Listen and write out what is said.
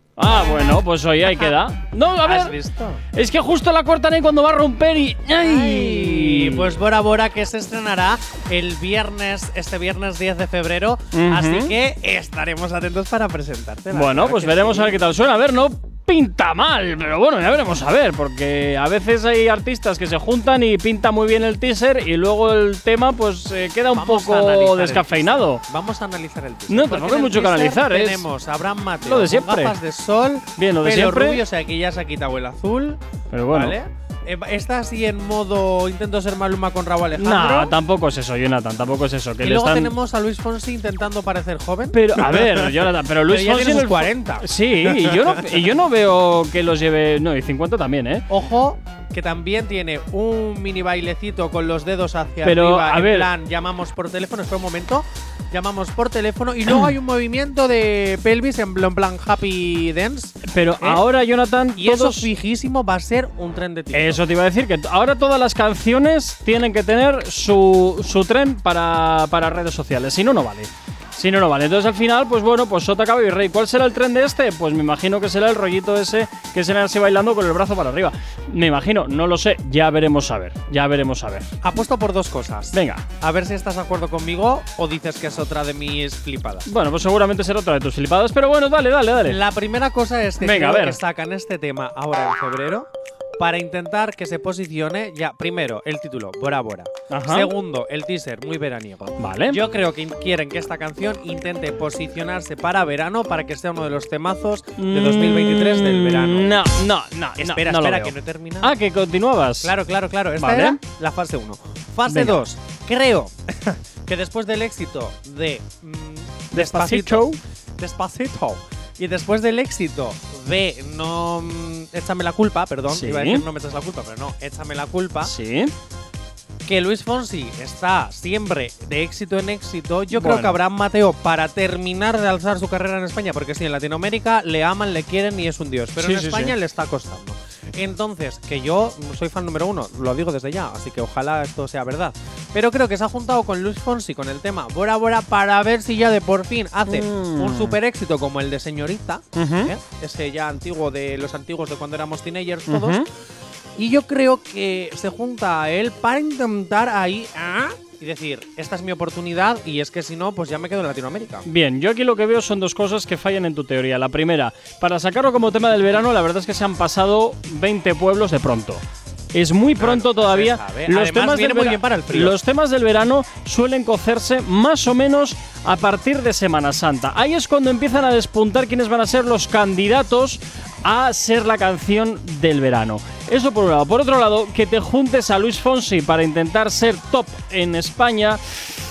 Ah, bueno, pues hoy ahí queda. No, a ¿Has ver, visto? es que justo la cortan ahí cuando va a romper y. ¡Ay! Y pues Bora Bora que se estrenará el viernes, este viernes 10 de febrero. Ujú. Así que estaremos atentos para presentarte. Bueno, pues veremos a ver qué tal suena. A ver, no pinta mal, pero bueno, ya veremos a ver, porque a veces hay artistas que se juntan y pinta muy bien el teaser y luego el tema pues eh, queda un poco descafeinado. Vamos a analizar el teaser. No, Porque tampoco en hay el mucho que teaser analizar, es Tenemos a Abraham Mateo lo de con siempre. gafas de sol. Bien, lo de pelo siempre. rubio, o sea que ya se ha quitado el azul. Pero bueno. ¿Vale? Eh, Está así en modo intento ser Maluma con Raúl Alejandro. No, tampoco es eso, Jonathan, tampoco es eso. Que y le luego están... tenemos a Luis Fonsi intentando parecer joven. Pero, a ver, Jonathan, pero Luis Pero ya Fonsi tiene en sus el fu- 40. Sí, y yo, no, y yo no veo que los lleve. No, y 50 también, ¿eh? Ojo, que también tiene un mini bailecito con los dedos hacia Pero, arriba. a en ver. plan, llamamos por teléfono. Espera un momento. Llamamos por teléfono. Y luego hay un movimiento de pelvis en plan, en plan happy dance. Pero ahora, Jonathan, ¿Eh? Y eso todos. fijísimo va a ser un tren de TikTok. Eso te iba a decir, que t- ahora todas las canciones tienen que tener su, su tren para, para redes sociales. Si no, no vale. Si no, no vale. Entonces al final, pues bueno, pues Sota Caballo y Rey. ¿Cuál será el tren de este? Pues me imagino que será el rollito ese que será así bailando con el brazo para arriba. Me imagino, no lo sé. Ya veremos a ver. Ya veremos a ver. Apuesto por dos cosas. Venga. A ver si estás de acuerdo conmigo o dices que es otra de mis flipadas. Bueno, pues seguramente será otra de tus flipadas, pero bueno, dale, dale, dale. La primera cosa es que Este. Venga, a creo ver. que sacan este tema ahora en febrero para intentar que se posicione ya, primero, el título, Bora Bora. Ajá. Segundo, el teaser, muy veraniego. Vale. Yo creo que quieren que esta canción intente posicionarse para verano para que sea uno de los temazos de 2023 del verano. Mm, No, no, no. Espera, no lo espera, veo. que no he terminado. Ah, que continuabas. Claro, claro, claro. Esta Vale. era la fase 1. Fase Venga. 2. Creo que después del éxito de mm, Despacito. Despacito. Y después del éxito de No mm, Échame la culpa, perdón, Sí. iba a decir No me echas la culpa, pero no, Échame la culpa, Sí. que Luis Fonsi está siempre de éxito en éxito, yo creo Bueno. que Abraham Mateo, para terminar de alzar su carrera en España, porque sí, en Latinoamérica le aman, le quieren y es un dios, pero Sí, en sí, España sí. le está costando. Entonces, que yo soy fan número uno, lo digo desde ya, así que ojalá esto sea verdad. Pero creo que se ha juntado con Luis Fonsi con el tema Bora Bora para ver si ya de por fin hace Mm. un super éxito como el de Señorita, Ujú. ¿eh? ese ya antiguo de los antiguos de cuando éramos teenagers todos. Ujú. Y yo creo que se junta a él para intentar ahí ah, y decir, esta es mi oportunidad y es que si no, pues ya me quedo en Latinoamérica. Bien, yo aquí lo que veo son dos cosas que fallan en tu teoría. La primera, para sacarlo como tema del verano, la verdad es que se han pasado 20 pueblos de pronto. Es muy pronto todavía. sabe. Además, viene muy vera- bien para el frío. los temas del verano suelen cocerse más o menos a partir de Semana Santa. Ahí es cuando empiezan a despuntar quiénes van a ser los candidatos a ser la canción del verano. Eso por un lado. Por otro lado, que te juntes a Luis Fonsi para intentar ser top en España,